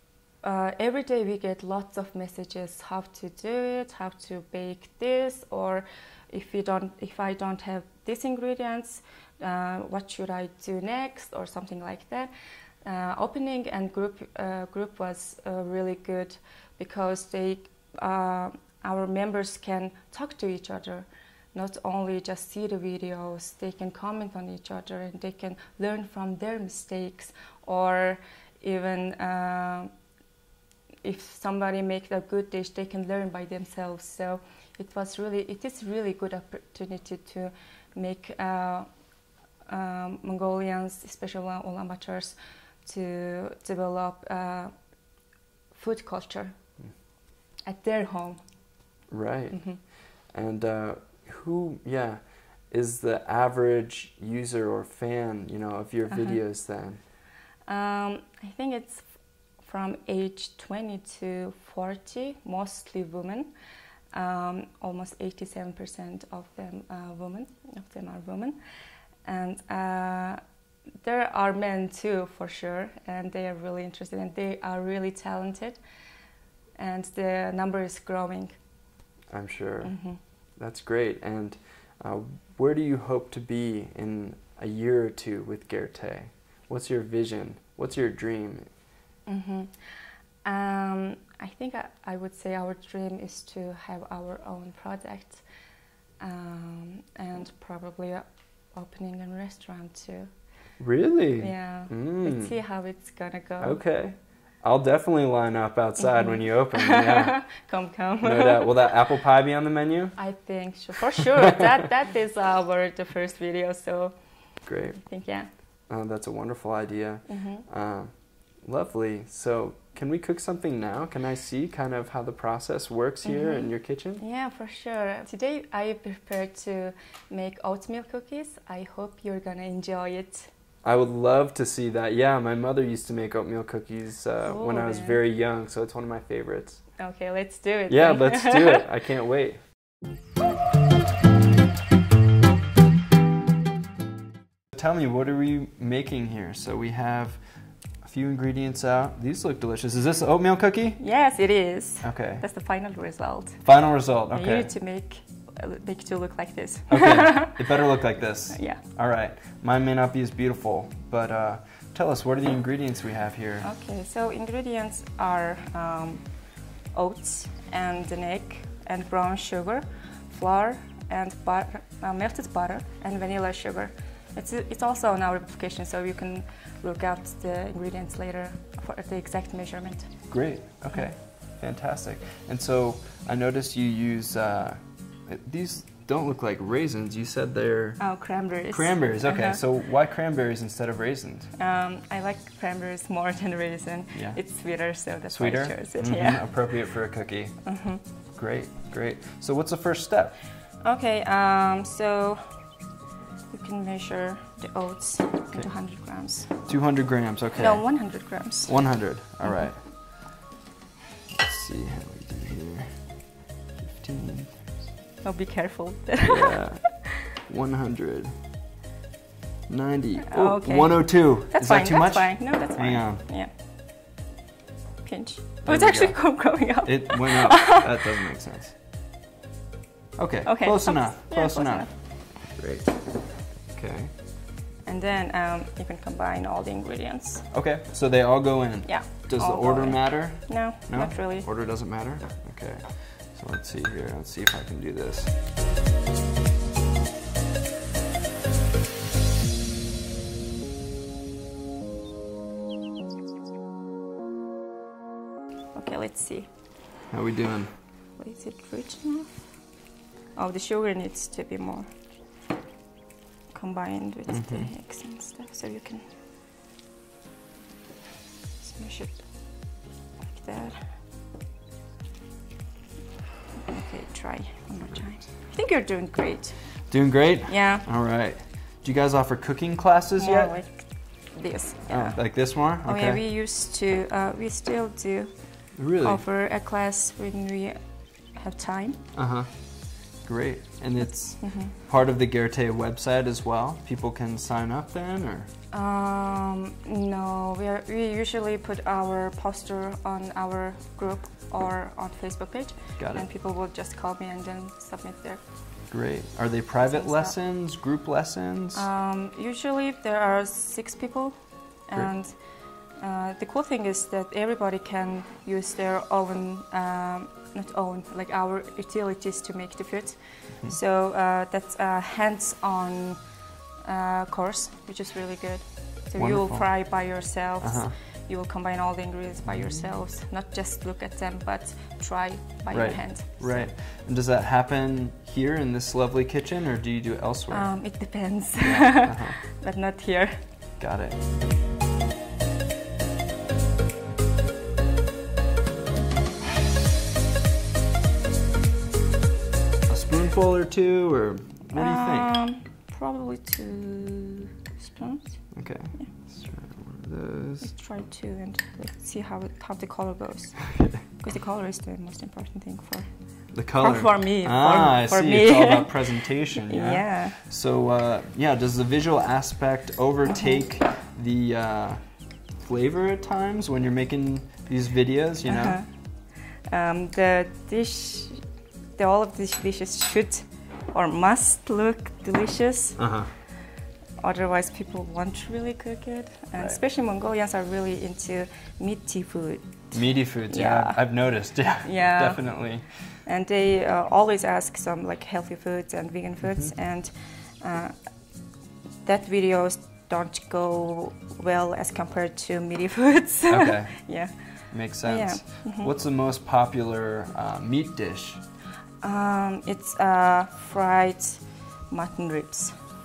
uh, every day we get lots of messages how to do it, how to bake this, or if you don't, if I don't have these ingredients, uh, what should I do next, or something like that. Uh, opening and group uh, group was uh, really good because they uh, our members can talk to each other not only just see the videos, they can comment on each other and they can learn from their mistakes or even uh, if somebody makes a good dish, they can learn by themselves. So it was really, it is really good opportunity to make uh, Mongolians, especially Ulaanbaatars, to develop uh, food culture Mm. at their home. Right. Mhm. And uh, who, yeah, is the average user or fan, you know, of your Uh-huh. videos then? Um, I think it's f- from age 20 to 40, mostly women. Um, almost 87% of them are women. Of them are women, and uh, there are men too, for sure, and they are really interested and they are really talented, and the number is growing. I'm sure. Mhm. That's great. And uh, where do you hope to be in a year or two with Gerte? What's your vision? What's your dream? hmm Um, I think I, I would say our dream is to have our own product um, and probably opening a restaurant too. Really? Yeah, Mm. let's see how it's gonna go. Okay. I'll definitely line up outside Mhm. when you open. Yeah. come, come. no doubt. Will that apple pie be on the menu? I think so, for sure. that that is our the first video, so Great. I think yeah. Oh, that's a wonderful idea. hmm Um, lovely. So, can we cook something now? Can I see kind of how the process works here in Mhm. your kitchen? Yeah, for sure. Today I prepared to make oatmeal cookies. I hope you're gonna enjoy it. I would love to see that. Yeah, my mother used to make oatmeal cookies uh, when I was Cool. very young, so it's one of my favorites. Okay, let's do it. Yeah, let's do it. I can't wait. Tell me, what are we making here? So we have a few ingredients out. These look delicious. Is this oatmeal cookie? yes, it is. Okay. That's the final result. Final result. You Okay. need to make make it to look like this. Okay. it better look like this. yeah. All right. Mine may not be as beautiful, but uh, tell us, what are the ingredients we have here? Okay, so ingredients are um, oats and an egg and brown sugar, flour and butter, uh, melted butter and vanilla sugar. It's, it's also on our application, so you can look out the ingredients later for the exact measurement. Great. Okay. Fantastic. And so I noticed you use uh, these. Don't look like raisins. You said they're Oh, cranberries. cranberries. Okay. Uh-huh. So why cranberries instead of raisins? Um, I like cranberries more than raisin. Yeah. It's sweeter, so that's Sweeter. why I chose it. Mhm, Yeah. Appropriate for a cookie. Great. Great. So what's the first step? Okay, um, so you can measure the oats into 100 grams. 200 grams. Okay. No, 100 grams. 100. All Mhm. right. Let's see Oh, be careful. Yeah. 100. 90. Oh, Okay. 102. That's Is fine. that too that's much? fine. No, that's Hang on. Yeah. Pinch. Oh, it's actually go. going up. It went up. that doesn't make sense. Okay. Okay. Close enough. yeah, Close, close enough. Great. Okay. And then um, you can combine all the ingredients. Okay. So they all go in. Yeah. Does the all go order matter? No, No. not really. Order doesn't matter? Okay. Let's see here. Let's see if I can do this. Okay, let's see. How we doing? Is it rich enough? Oh, the sugar needs to be more combined with Mhm. the eggs and stuff, so you can smash it like that. Okay, try one more time. I think you're doing great. Doing great? Yeah. All right. Do you guys offer cooking classes More yet? like this. Oh, Yeah. like this more? Oh yeah, we used to. Uh, we still do really? offer a class when we have time. Uh huh. Great. And it's Mhm. part of the Gerte website as well. People can sign up then, or Um, no, we, are, we usually put our poster on our group or on Facebook page, got and people will just call me and then submit there. Great. Are they private Some stuff. lessons, group lessons? Um, usually there are six people, Great. and uh, the cool thing is that everybody can use their own, um, not own, like our utilities to make the food. Mhm. So uh, that's a hands-on uh, course, which is really good. So you will Wonderful. fry by yourselves. Uh-huh. You will combine all the ingredients by yourselves, not just look at them, but try by your Right. hand. So, Right. And does that happen here in this lovely kitchen, or do you do it elsewhere? Um, it depends, Yeah, uh-huh. but not here. Got it. Spoonful or two, or what do you think? Um, probably two spoons. Okay. yeah. Let's try one of those. Let's try two and let's see how it, how the color goes. Because the color is the most important thing for The color. for me, for- Ah, I for see. me. It's all about presentation. Yeah. yeah. So uh, yeah, does the visual aspect overtake Uh-huh. the uh, flavor at times when you're making these videos? You know. Uh-huh. Um, the dish, the, all of these dishes should or must look delicious. Uh huh. Otherwise, people won't really cook it. And Right. especially Mongolians are really into meaty food. Meaty foods. Yeah. Yeah. I've noticed. Yeah. Yeah. Definitely. And they uh, always ask some like healthy foods and vegan foods. Mm-hmm. And uh, that videos don't go well as compared to meaty foods. Okay. yeah. Makes Yeah. sense. Mhm. What's the most popular uh, meat dish? Um, it's uh, fried mutton ribs.